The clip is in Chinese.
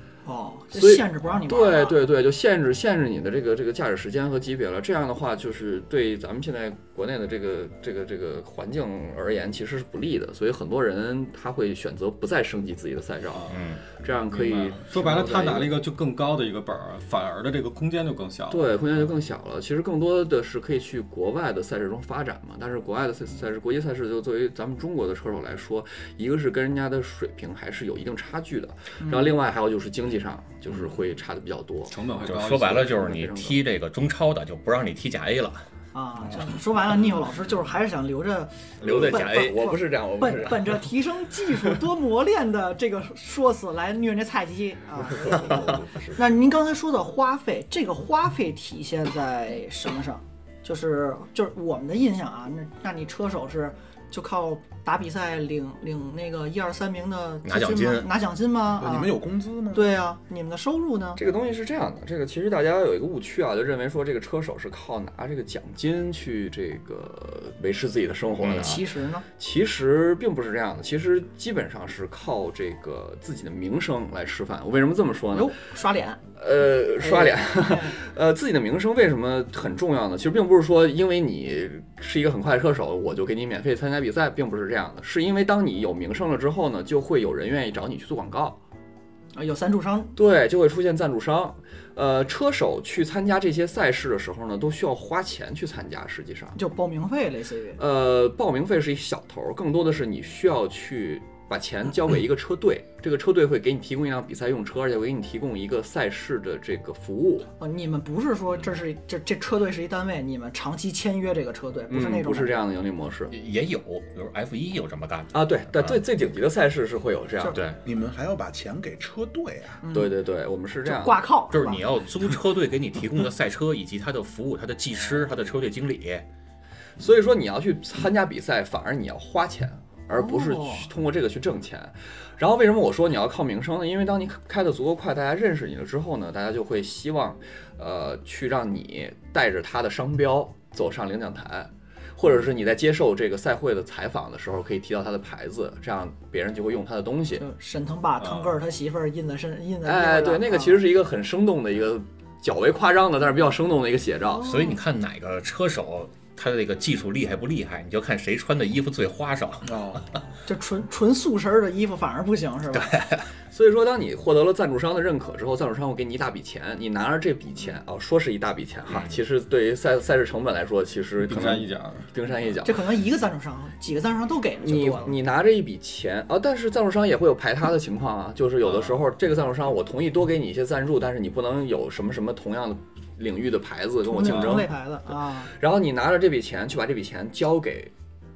哦，这所以限制不让你玩对了，对对，就限制限制你的这个这个驾驶时间和级别了。这样的话，就是对咱们现在国内的这个这个这个环境而言，其实是不利的。所以很多人他会选择不再升级自己的赛照，嗯，这样可以说啊白了，他拿了一个个就更高的一个本儿，反而的这个空间就更小。，对空间就更小了。其实更多的是可以去国外的赛事中发展嘛。但是国外的赛赛事、国际赛事，就作为咱们中国的车手来说，一个是跟人家的水平还是有一定差距的，然后另外还有就是经济上就是会差的比较多。嗯成本会就高。说白了，就是你踢这个中超的就不让你踢甲 A 了，啊，这说白了，聂老师就是还是想留着留在甲 A。我不是这样，我不是这本样。本着提升技术多磨练的这个说辞来虐那菜鸡啊。那您刚才说的花费，这个花费体现在什么上？就是就是我们的印象啊，那那你车手是就靠打比赛领领那个一二三名的拿奖季军吗金拿奖金吗？哦对你们有有工资吗？对啊，你们的收入呢？这个东西是这样的，这个其实大家有一个误区啊，就认为说这个车手是靠拿这个奖金去这个维持自己的生活的、啊，嗯其实呢，其实并不是这样的，其实基本上是靠这个自己的名声来吃饭。我为什么这么说呢哟？，刷脸，呃，刷脸，哎 呃，自己的名声为什么很重要呢？其实并不是说因为你是一个很快的车手，我就给你免费参加比赛，并不是这样的，是因为当你有名声了之后呢，就会有人愿意找你去做广告。啊有赞助商对，就会出现赞助商。呃，车手去参加这些赛事的时候呢，都需要花钱去参加。实际上，就报名费，类似于呃，报名费是一小头儿，更多的是你需要去把钱交给一个车队，这个车队会给你提供一辆比赛用车，而且会给你提供一个赛事的这个服务。哦，你们不是说这是这这车队是一单位，你们长期签约这个车队，不是那嗯种、不是这样的盈利模式也有，比如 F 一有这么干的。啊。对，但最最顶级的赛事是会有这样的。对，你们还要把钱给车队啊？对对对，我们是这嗯样就的。挂靠，就是吧你要租车队给你提供的赛车，以及他的服务、他的技师、他的车队经理，所以说你要去参加比赛，反而你要花钱，而不是去通过这个去挣钱。然后为什么我说你要靠名声呢？因为当你开得足够快，大家认识你了之后呢，大家就会希望，呃，去让你带着他的商标走上领奖台。或者是你在接受这个赛会的采访的时候，可以提到他的牌子，这样别人就会用他的东西。就沈腾把腾格尔他媳妇儿印在身印在腰嗯哎，上对，那个啊其实是一个很生动的一个，较为夸张的，但是比较生动的一个写照。所以你看哪个车手他的这个技术厉害不厉害，你就看谁穿的衣服最花哨。哦，就纯纯素身儿的衣服反而不行是吧？所以说，当你获得了赞助商的认可之后，赞助商会给你一大笔钱，你拿着这笔钱啊、哦，说是一大笔钱哈，其实对于赛赛事成本来说，其实可冰能山一角。冰山一角这。可能一个赞助商几个赞助商都给了就你多了。你拿着一笔钱啊、但是赞助商也会有排他的情况啊，就是有的时候这个赞助商我同意多给你一些赞助，但是你不能有什么什么同样的领域的牌子跟我同竞同争类。牌子啊，然后你拿着这笔钱去把这笔钱交给